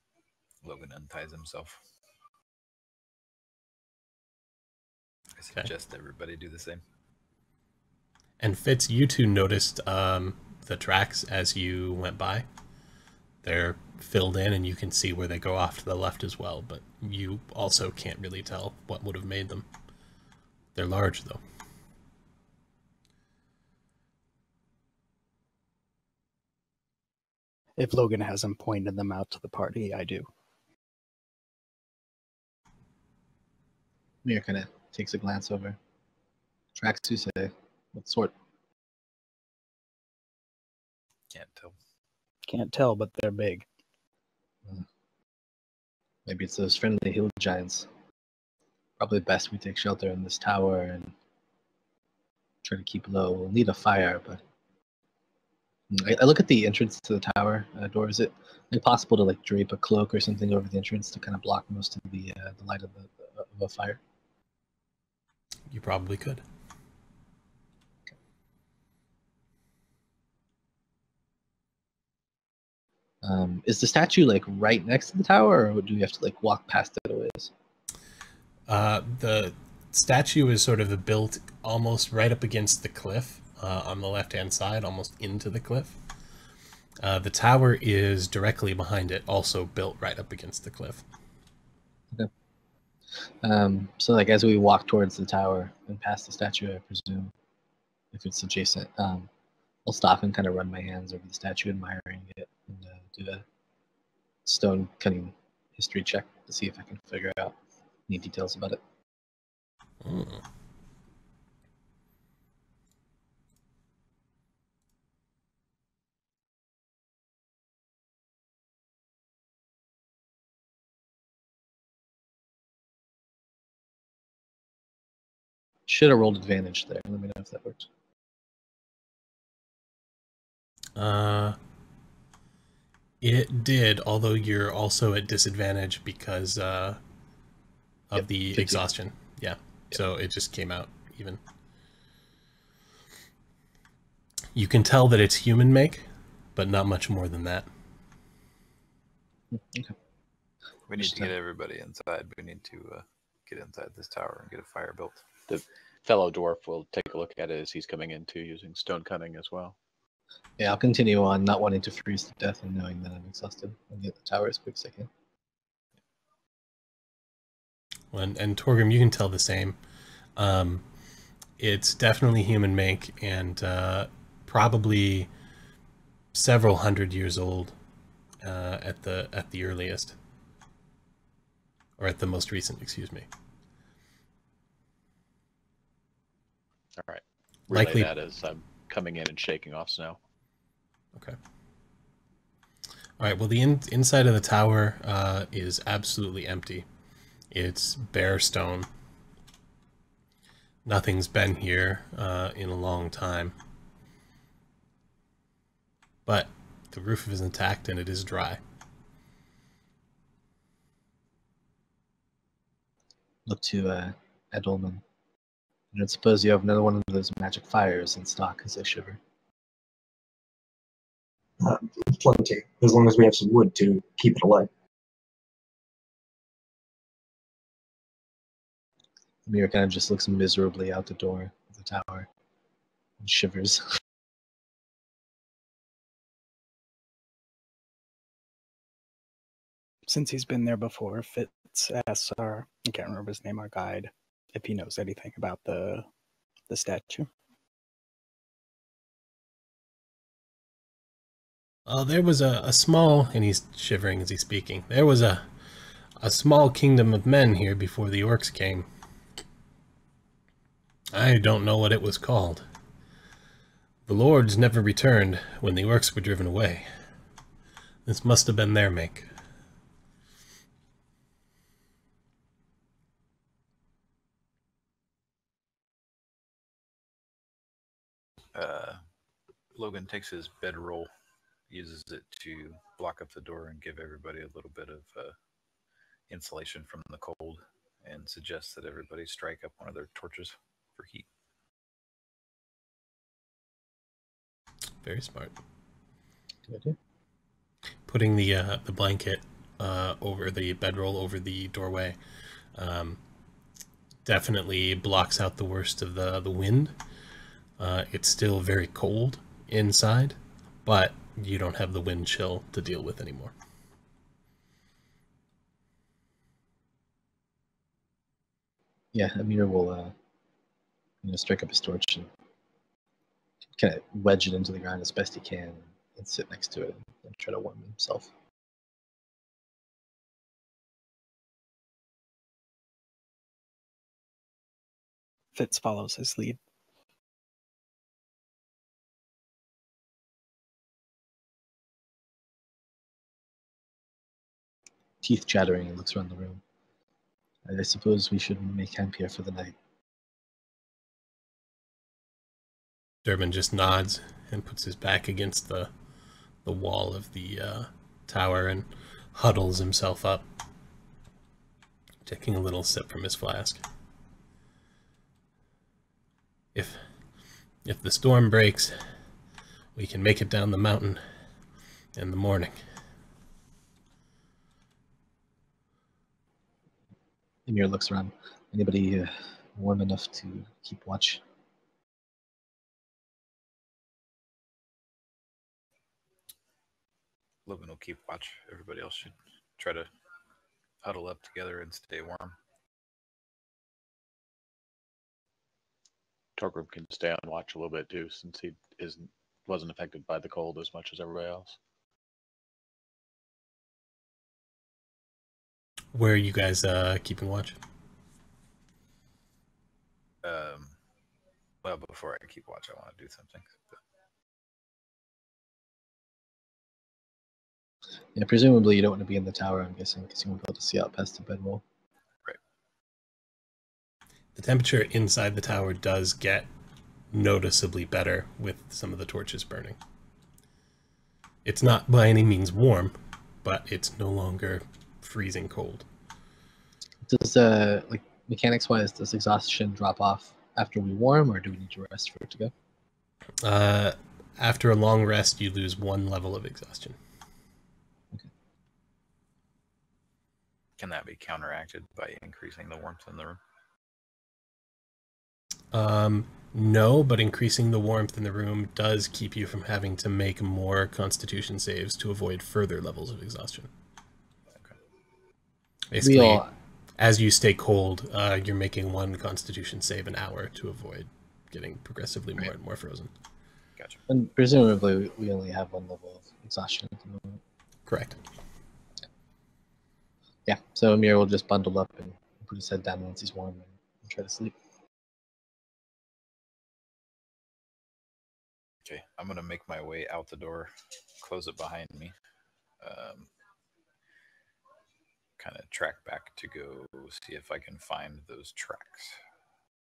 Logan unties himself. I suggest everybody do the same. And Fitz, you two noticed um, the tracks as you went by. They're filled in, and you can see where they go off to the left as well. But you also can't really tell what would have made them. They're large, though. If Logan hasn't pointed them out to the party, I do. Mir kind of takes a glance over. Tracks to say, what sort? Can't tell. Can't tell, but they're big. Maybe it's those friendly hill giants. Probably best we take shelter in this tower and try to keep low. We'll need a fire, but I, I look at the entrance to the tower uh, door. Is it possible to like drape a cloak or something over the entrance to kind of block most of the uh, the light of the of a fire? You probably could. Um, is the statue like right next to the tower, or do we have to like walk past it a ways? Uh, the statue is sort of built almost right up against the cliff uh, on the left hand side, almost into the cliff. Uh, the tower is directly behind it, also built right up against the cliff. Um, so like as we walk towards the tower and past the statue, I presume, if it's adjacent, um, I'll stop and kind of run my hands over the statue, admiring it, do a stone cutting history check to see if I can figure out any details about it. Mm. Should have rolled advantage there. Let me know if that works. Uh, it did, although you're also at disadvantage because uh, of Yep, the 15. exhaustion. Yeah, so it just came out even. You can tell that it's human make, but not much more than that. Okay. We need to get everybody inside. We need to uh, get inside this tower and get a fire built. The fellow dwarf will take a look at it as he's coming in too, using stone cutting as well. Yeah, I'll continue on, not wanting to freeze to death and knowing that I'm exhausted and get the tower as quick as I can. And, and Torgrim, you can tell the same. Um, it's definitely human make and uh, probably several hundred years old uh, at the at the earliest, or at the most recent. Excuse me. All right. Relay Likely- that is I'm coming in and shaking off snow. Okay. All right. Well, the in, inside of the tower uh, is absolutely empty. It's bare stone. Nothing's been here uh, in a long time. But the roof is intact and it is dry. Look to uh, Edelman. I don't suppose you have another one of those magic fires in stock as I shiver. Uh, plenty, as long as we have some wood to keep it alight. Amir kind of just looks miserably out the door of the tower and shivers. Since he's been there before, Fitz asks our I can't remember his name, our guide, if he knows anything about the the statue. Well, there was a, a small, and he's shivering as he's speaking. There was a a small kingdom of men here before the orcs came. I don't know what it was called. The lords never returned when the orcs were driven away. This must have been their make. Logan takes his bedroll, uses it to block up the door and give everybody a little bit of uh, insulation from the cold, and suggests that everybody strike up one of their torches for heat. Very smart. Good idea. Putting the uh, the blanket uh, over the bedroll over the doorway um, definitely blocks out the worst of the the wind. Uh, it's still very cold inside, but you don't have the wind chill to deal with anymore. Yeah, Amir will, uh, you know, strike up his torch and kind of wedge it into the ground as best he can and sit next to it and try to warm himself. Fitz follows his lead. Teeth chattering, he looks around the room. I suppose we should make camp here for the night. Durbin just nods and puts his back against the the wall of the uh, tower and huddles himself up, taking a little sip from his flask. If if the storm breaks, we can make it down the mountain in the morning. Amir looks around. Anybody uh, warm enough to keep watch? Logan will keep watch. Everybody else should try to huddle up together and stay warm. Torgrim can stay on watch a little bit too, since he isn't wasn't affected by the cold as much as everybody else. Where are you guys uh, keeping watch? Um, well, before I keep watch, I want to do something. Yeah, presumably you don't want to be in the tower, I'm guessing, because you won't be able to see out past the bedroll. The temperature inside the tower does get noticeably better with some of the torches burning. It's not by any means warm, but it's no longer freezing cold. Does uh like mechanics wise, does exhaustion drop off after we warm, or do we need to rest for it to go? Uh, after a long rest, you lose one level of exhaustion. Can that be counteracted by increasing the warmth in the room? Um, no, but increasing the warmth in the room does keep you from having to make more constitution saves to avoid further levels of exhaustion. Okay. Basically, we all as you stay cold, uh, you're making one constitution save an hour to avoid getting progressively more and more frozen. Gotcha. and presumably we- we only have one level of exhaustion at the moment. Correct. Yeah, so Amir will just bundle up and put his head down once he's warm and, and try to sleep. Okay, I'm gonna make my way out the door, close it behind me, um, kind of track back to go see if I can find those tracks.